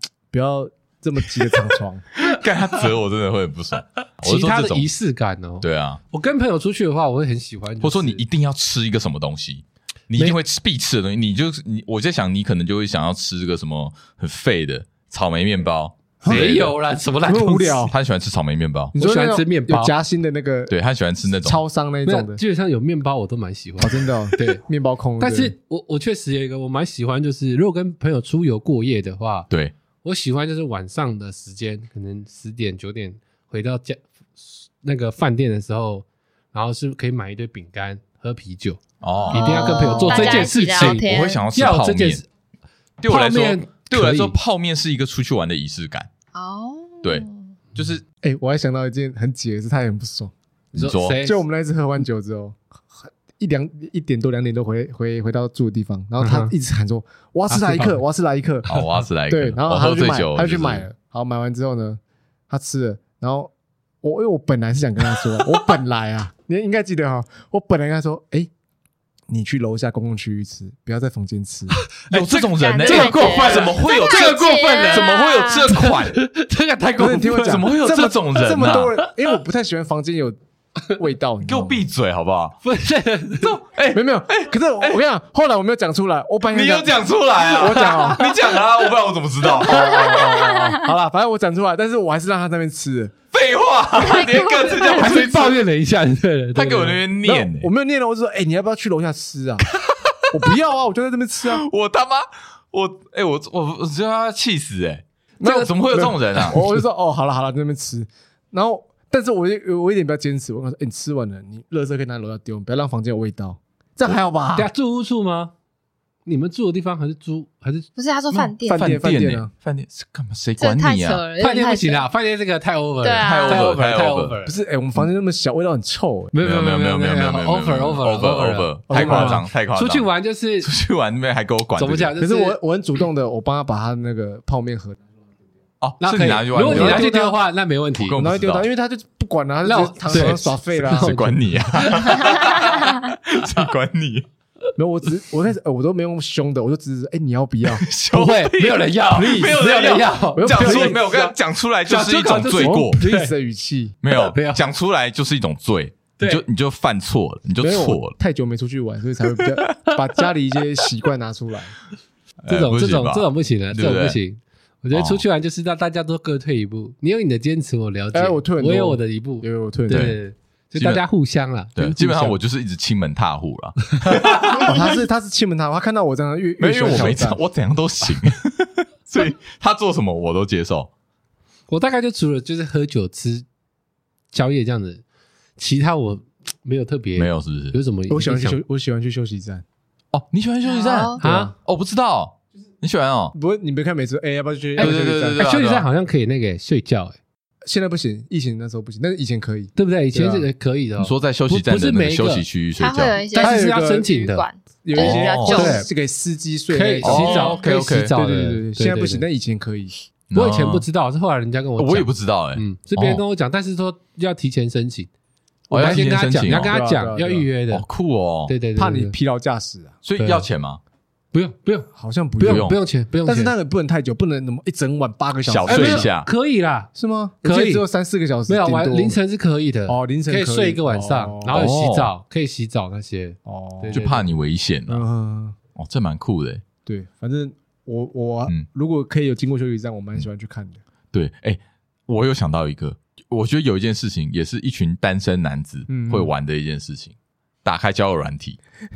不要这么急的躺 床。看他折我真的会很不爽。我其是说他这的种仪，式感哦，对啊，我跟朋友出去的话，我会很喜欢、就是或者说你一定要吃一个什么东西，你一定会吃必吃的东西，你就是你，我在想你可能就会想要吃这个什么很废的草莓面包，没有啦，什么烂有没东有西无 聊他很喜欢吃草莓面包，你说那种我喜欢吃面包有夹心的那个，对他很喜欢吃那种，超商那没有种的，基本上有面包我都蛮喜欢哦，。真的哦，对，面包控。但对是我我确实有一个我蛮喜欢，就是如果跟朋友出游过夜的话，对，我喜欢就是晚上的时间，可能十点九点回到家那个饭店的时候，然后是可以买一堆饼干、喝啤酒， 一哦，定要跟朋友做这件事情大家一起聊天我会想要吃要有泡这件面事，对我来泡说面，对我来说，可以泡面是一个出去玩的仪式感，哦，对就是哎、我还想到一件很解的事，他也很不爽。你你说谁？就我们那一次喝完酒之后，一两一点多两点多回回回到住的地方，然后他嗯哼一直喊说我要吃来啊吃客，饭我要吃来客，好，哦我要吃来一个，对，然后我他喝就去醉买，酒，他就去哦是买了。好，买完之后呢，他吃了，然后我因为我本来是想跟他说，我本来啊，你应该记得哈，我本来跟他说，哎，你去楼下公共区域吃，不要在房间吃。哎有这种人呢，这个哎过分了怎么会有这个这个过分了怎么会有这款？这个太不是，你听我讲，哎怎么会有这么种人？啊这么多，人，因为我不太喜欢房间有味道，你知给道我吗。闭嘴好不好？不是，没有没有，可是我我跟你讲，后来我没有讲出来，我本来你有想讲出来啊？我讲哦你讲啊，我不然我怎么知道？好了，反正我讲出来，但是我还是让他在那边吃了。废话，连个字叫还还是没抱抱怨了一下，对他给我那边念然后呢我，没有念了，我就说，哎，你要不要去楼下吃啊？我不要啊，我就在这边吃啊。我他妈，我哎，我我我真的要气死哎！没这有个怎么会有这种人啊？我我就说哦，好了好了，在那边吃。然后，但是我就我有一点比较坚持，我跟他说，哎、你吃完了，你垃圾可以拿楼下丢，不要让房间有味道，这样还好吧等？下住屋处吗？你们住的地方还是租还是不是他说饭店，饭店饭饭店店呢啊？饭店是干嘛？谁这管太你扯啊？了，有饭点店太不行扯了。啦，饭店这个太 over 了，对啊太太 over over，太太 over， over 了不是，哎、我们房间那么小，味道很臭、哎没有没有没有没有没有没有没有 over over over over， over 太夸张太夸张！出去玩就是出去玩那边还给我管这怎个，么讲？可就是我我很主动的，我帮他把他那个泡面盒哦，那是可你以拿去玩，如果你对吧拿去丢的话，那没问题我。跟然后丢我不知到，道因为他就不管了、那他我就躺床对耍废啦、谁管你啊？谁管你？没有，我只我开 始、呃我都没用凶的，我就只是哎、你要不要？不 会，没有人要，没有没有人人要要。 我又讲出不要没有？我刚刚讲出来就是一种罪我过用，please 的语气，没没有有讲出来就是一种罪，你啊对就你就犯错了，你就没有错我了。太久没出去玩，所以才会比较把家里一些习惯拿出来。这哎种不这行种吧这种不行的，这对不种不对行。我觉得哦出去玩就是让大家都各退一步，你有你的坚持，我了解。哎我退很多我有我的一步，因为我突然对间，对，就基本大家互相啦。就对，是基本上互我就是一直亲门踏户了，哦他是他是欺门他，他看到我这样越没越有因为喜欢我没挑这战样，我怎样都行， 所以他做什么我都接 受。我大概就除了就是喝酒、吃宵夜这样子，其他我没有特别没有是不是？有什么影响。我喜欢去休，我喜欢去休息站。哦，你喜欢休息站？好哦，啊，我不知道，你喜欢哦？不是你没看每次，哎、要不要去？哎要不要去对对休息站对哎啊休息站好像可以那个睡觉，哎，现在不行，疫情那时候不行，但是以前哦可以。对不对？以前对啊这个可以的哦。你说在休息站不不的是那每个一个休息区域睡他觉会？有一些但是是要还有一个申请的旅，有一馆就是些比较哦旧式对，是给司机睡可以那洗种。哦澡，可以 OK，OK 洗澡对对的对对，。现在不行，对但以前可以。对我以前不知道，是后来人家跟我哦，讲，嗯我也不知道哎。嗯，是别人哦跟我讲，但是说要提前申请，哦我要还先提跟前他讲，申请要哦跟他对啊讲，对要啊预约的好，酷哦。对，对对，怕你对疲劳驾驶啊，所以对要钱吗？不用不用好像不不用用不用钱不用钱，但是那个不能太久，不能怎么一整晚八个小小时哎睡没有一下可以啦，是吗？可以我记得只有三四个小时，没有顶晚多凌晨是可以的哦，凌晨可以以睡一个晚上哦，然后有洗澡，可以洗澡那些。哦，对就怕你危险啊。嗯，哦，这蛮酷的。对，反正我我嗯如果可以有经过休息站，我蛮喜欢去看的。对，哎，我有想到一个，我觉得有一件事情也是一群单身男子嗯会玩的一件事情，打开交友软体。